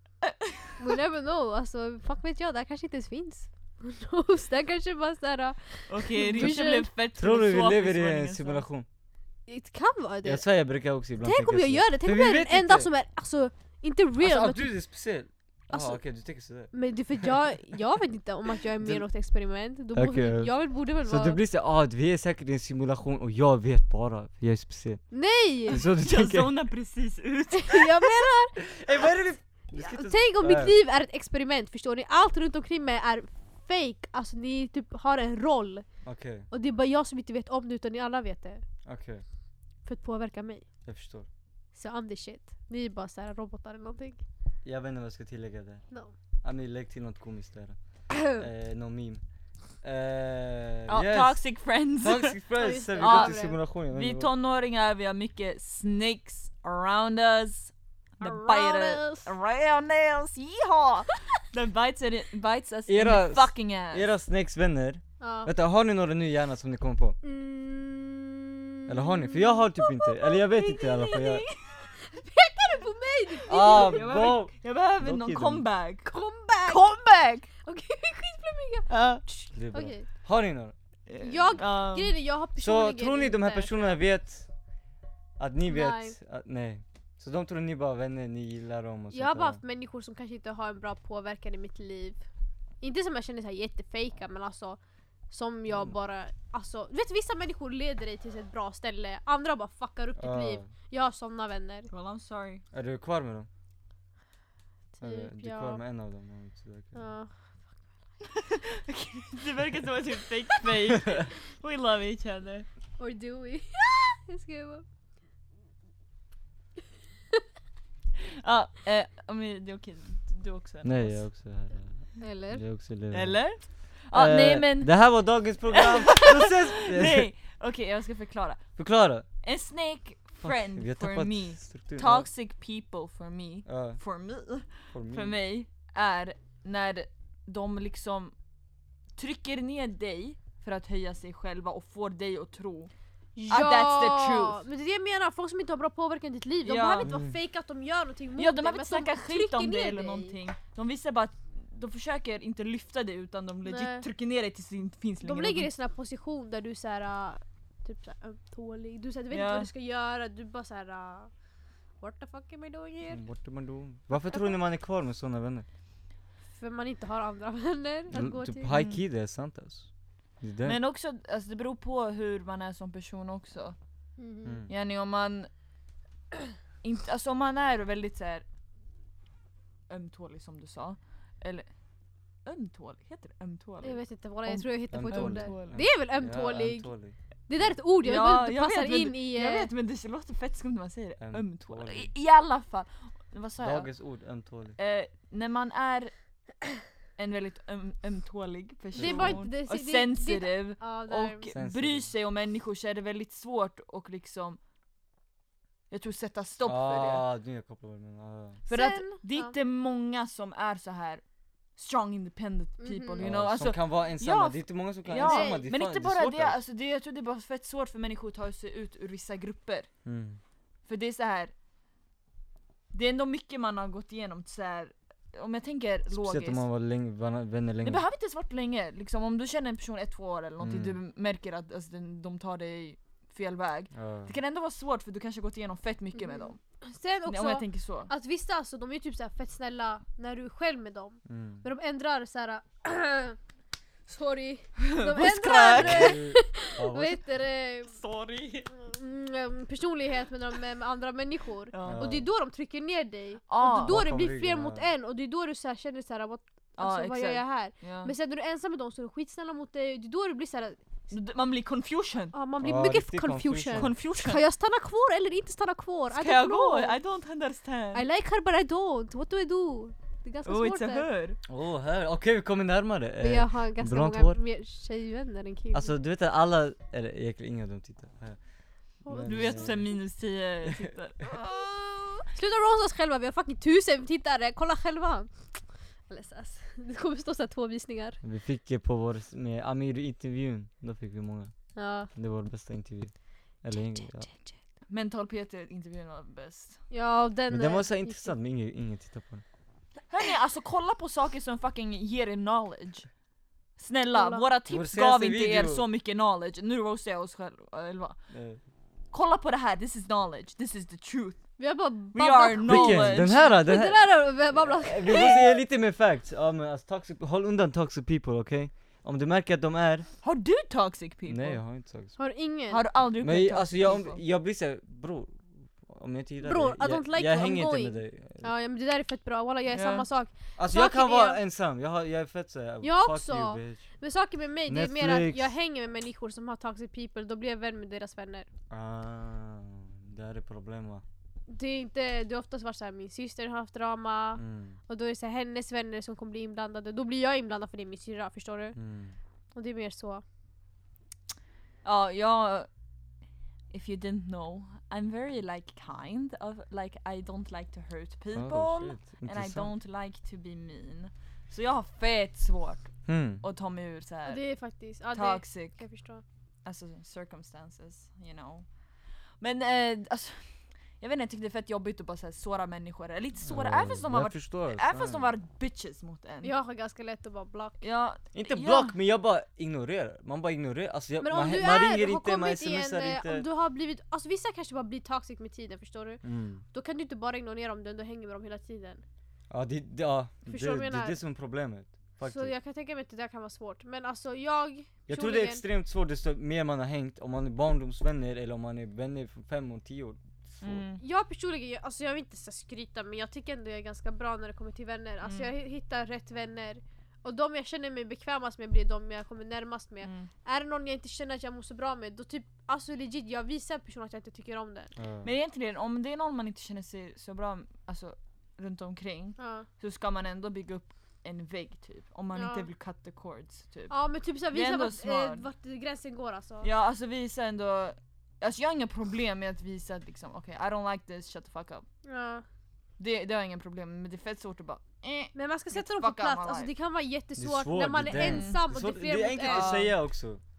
We never know, alltså fuck vet jag, det här kanske inte ens finns. Who knows? det här uh, kanske bara såhär, Okej, Du Rimsha känner- blev fett Tror du vi filosofisk lever var det i en ingen sa. simulation? det kan vara det. Jag svär jag brukar också ibland Tänk om tänka jag så. gör det, tänk För om vi jag är den vet inte. enda som är alltså, inte real. Alltså men, att du är speciell? Jaha Alltså- okej du tänker sådär men det är för att jag, jag vet inte om att jag är med i Du- något experiment. Då borde, Okej. Jag borde väl så vara... du blir såhär, ah, vi är säkert i en simulation och jag vet bara, jag är speciell. Det är Nej! så du Jag tänker? zonar precis ut. jag menar, Ey vad är det vi- vi ska inte- tänk om Äh. mitt liv är ett experiment, förstår ni? Allt runt omkring mig är fake, alltså ni typ har en roll. Okej, Och det är bara jag som inte vet om det utan ni alla vet det. okej, För att påverka mig. jag förstår Så I'm the shit. Ni är bara såhär robotar eller någonting. Jag vet inte vad jag ska tillägga där No. Ami lägg till något komiskt där, eh, någon meme eh, Ja, yes. Toxic friends. Toxic Ja, friends, just så vi det. går Ja. till simulationen Vi tonåringar, vi har mycket snakes around us. The biter us. around us, yeehaw! The bites, it, bites us Era- in the fucking ass. Era snakes vänner, Ja. vänta har ni några nu gärna som ni kommer på? Mm. Eller har ni? För jag har typ inte, eller jag vet inte i alla fall jag... Pekar du på mig ditt Ah, wow. Jag behöver, jag behöver Dock någon är de- comeback. comeback? Comeback! Okej, skitflummiga. Ja. Um, Det är bra. Okej. Har ni några? Jag- Ja. Grejen är jag har personligen Så tror ni de här inte- personerna vet att ni vet? Nej. Att, nej. Så de tror ni bara är vänner, ni gillar dem och sånt Jag har bara där. haft människor som kanske inte har en bra påverkan i mitt liv. Inte som jag känner såhär jättefejka men alltså som jag Mm. bara, alltså du vet vissa människor leder dig till ett bra ställe, andra bara fuckar upp ditt Ah. liv. Jag har såna vänner. Well I'm sorry. Är du kvar med dem? Eller, Typ, du är ja. kvar med en av dem? om inte så där. Ja. det verkar som att du fake face. We love each other. Or do we? Jag skojar bara. Ja, eh, om vi- det är okej. Du också. Anna. Nej jag är också här. eh, Eller? Jag är också lurad. Eller? Ja, Eh, nej men, Det här var dagens program, process! nej! Okej jag ska förklara. Förklara! A snake Fuck, vi har friend for tappat me. strukturen. Toxic people for me. Ja, For me. for me. För mig är när de liksom trycker ner dig för att höja sig själva och får dig att tro. Ja! that's the truth. Men det är det jag menar, folk som inte har bra påverkan i ditt liv, de Ja. behöver inte Mm. vara fejka att de gör någonting mot Ja de dig, har väl men snackat skit trycker om dig ner eller någonting. De visar bara att de försöker inte lyfta dig utan de legit Nej. trycker ner dig tills det inte finns De längre. lägger dig i en sån här position där du är såhär, äh, typ såhär ömtålig, du, såhär, du vet Ja. inte vad du ska göra, du bara såhär äh, What the fuck am I doing here? Mm, Bort är man då? Varför tror ni man är kvar med såna vänner? För man inte har andra vänner att Mm, L- gå Typ till. high key det är sant alltså. Det är det. Men också, alltså det beror på hur man är som person också. Mhm. Mm. Jenny om man... Inte, alltså om man är väldigt så här ömtålig som du sa. Eller ömtålig? Heter det ömtålig? Jag vet inte vad det är, jag Om- tror jag hittar på ett ord där. Ömtålig. Det är väl Ja, ömtålig? ömtålig. Det där är ett ord, jag Ja, vet bara inte jag passar vet, men in du- i... Jag eh, vet men det låter fett skumt när man säger det. Ömtålig. Ömtålig. I, I alla fall. Vad sa jag? Dagens ord, ömtålig. Eh, när man är en väldigt öm, ömtålig person Det är bara inte- det- och det- det- sensitive ja, där. och Sensitive. bryr sig om människor så är det väldigt svårt och liksom jag tror sätta stopp för det. ah, nu jag kopplar vad du menar. Ah. För att Sen- det är ja. inte många som är så här strong independent people Mhm. you Ja, know. Alltså, som kan vara ensamma, ja, det är inte många som kan vara ja, ensamma. Det är men fan, inte det, är bara svårt det, alltså. alltså, det, jag tror det är bara fett svårt för människor att ta sig ut ur vissa grupper. Mm. För det är så här. Det är ändå mycket man har gått igenom så här, om jag tänker Speciellt om logiskt. man var länge, var vänner länge. Det behöver inte ens vara länge, liksom, om du känner en person ett, två år eller någonting, Mm. du märker att alltså, den, de tar dig fel väg. Ja. Det kan ändå vara svårt för du kanske har gått igenom fett mycket med Mm. dem. Sen Om jag också, tänker så. att vissa alltså, de är ju typ såhär fett snälla när du är själv med dem. Mm. Men de ändrar såhär... sorry. De ändrar... Buskrak! eh, Ja, Vad heter det? Sorry! Mm, personlighet med, de, med andra människor. Ja, Ja. Och det är då de trycker ner dig. Ja, och det är då det Bakom blir ryggen, fler ja. mot en och det är då du så här känner såhär, what, alltså, ja vad gör jag exakt. här? Ja. Men sen när du är ensam med dem så är de skitsnälla mot dig, det är då det blir såhär, Man blir confusion. ah, man blir Ja, mycket riktig confusion. confusion. Confusion. Kan jag stanna kvar eller inte stanna kvar? Ska don't jag gå? know. I don't understand. I like her but I don't, what do I do? Det är ganska oh svårt it's a där. her. Åh, här, okej vi kommer närmare. Men Eh, jag har ganska blont många hår. mer tjejvänner än killar. Alltså du vet att alla, eller egentligen inga av dem tittar. Eh, men, Du vet eh, såhär minus 10 tittar. Sluta rosa oss själva, vi har fucking tusen tittare, kolla själva! LSS. Det kommer stå såhär två visningar. Vi fick eh, på vår, med Amir i intervjun, då fick vi många. Ja. Det var vår bästa intervju. Eller ingen, ja. Mental Peter intervjun var bäst. Ja, och den... Men den eh, var så här gick- intressant men ingen, ingen tittar på den. Hörni alltså kolla på saker som fucking ger er knowledge. Snälla, Kolla. våra Vår tips senaste gav inte video. er så mycket knowledge. Nu roastar jag oss själva. Eh, Kolla på det här, this is knowledge, this is the truth. Vi har bara We are babblat. knowledge. Vilken? Den här då? Det Den här? där har vi babblat. Eh, Vi måste ge lite mer facts. Ja men alltså toxic, håll undan toxic people okej? Om du märker att de är... Har du toxic people? Nej jag har inte toxic Har ingen? Har du aldrig upplevt Men toxic alltså jag, om, people? jag blir såhär, bror Om jag inte gillar Bror, dig, I jag, don't like jag you, I'm hänger inte going. med dig Ja, ja, men det där är fett bra, walla jag är Ja. samma sak. Alltså jag saken kan är- vara ensam, jag, har, jag är fett såhär, Jag fuck också. you bitch Men saken med mig, det är mer att Netflix. jag hänger med människor som har toxic people, då blir jag vän med deras vänner. ah, Det här är problem va? Det är inte, det har oftast varit såhär, min syster har haft drama, Mm, och då är det så här, hennes vänner som kommer bli inblandade, då blir jag inblandad för det är min syrra, förstår du? mm. Och det är mer så. Ja, jag... If you didn't know, I'm very like kind of like I don't like to hurt people Oh, shit, and I intressant. don't like to be mean. Så jag har fett svårt Mm. att ta mig ur så Och här det är faktiskt, ja det kan toxic jag förstå. alltså circumstances, you know. Men eh, alltså, jag vet inte, jag tyckte det är fett jobbigt att bara så här, såra människor. Eller inte såra, Ja, även fast de har jag varit, förstår, även fast de fan. har varit bitches mot en. Jag har ganska lätt att bara block. Ja, Inte Ja. block men jag bara ignorerar, man bara ignorerar alltså jag, Men om man, du man är, ringer har inte, man kommit i en, smsar eh, inte om du har blivit, alltså vissa kanske bara blir toxic med tiden förstår du? mm. Då kan du inte bara ignorera om du ändå hänger med dem hela tiden. Ja det, det, ja, det, Förstår du vad det, jag det menar? är det som är problemet faktiskt. Så jag kan tänka mig att det där kan vara svårt. Men alltså jag Jag tror det personligen- är extremt svårt desto mer man har hängt, om man är barndomsvänner eller om man är vänner från fem och tio år. Så- mm. Jag personligen, jag- alltså jag vill inte så här skryta men jag tycker ändå jag är ganska bra när det kommer till vänner. Alltså Mm. jag hi- hittar rätt vänner Och de jag känner mig bekvämast med blir de jag kommer närmast med. Mm. Är det någon jag inte känner att jag mår så bra med, då typ alltså legit, jag visar personen att jag inte tycker om den. Ja. Men egentligen om det är någon man inte känner sig så bra alltså, runt omkring Ja, så ska man ändå bygga upp en vägg typ. Om man Ja. inte vill cut the cords typ. ja men typ såhär, Det är visa ändå vart, eh, smart. vart gränsen går alltså. Ja alltså visa ändå, alltså jag har inga problem med att visa att liksom okej I don't like this, shut the fuck up. Ja. Det, det har jag inga problem med men det är fett svårt att bara eh. Men man ska Get sätta dem på fuck out plats, my alltså life. det kan vara Det jättesvårt är svårt, när man det är är det. ensam Det är, och det är svårt, fler det är mot enkelt en. att säga också.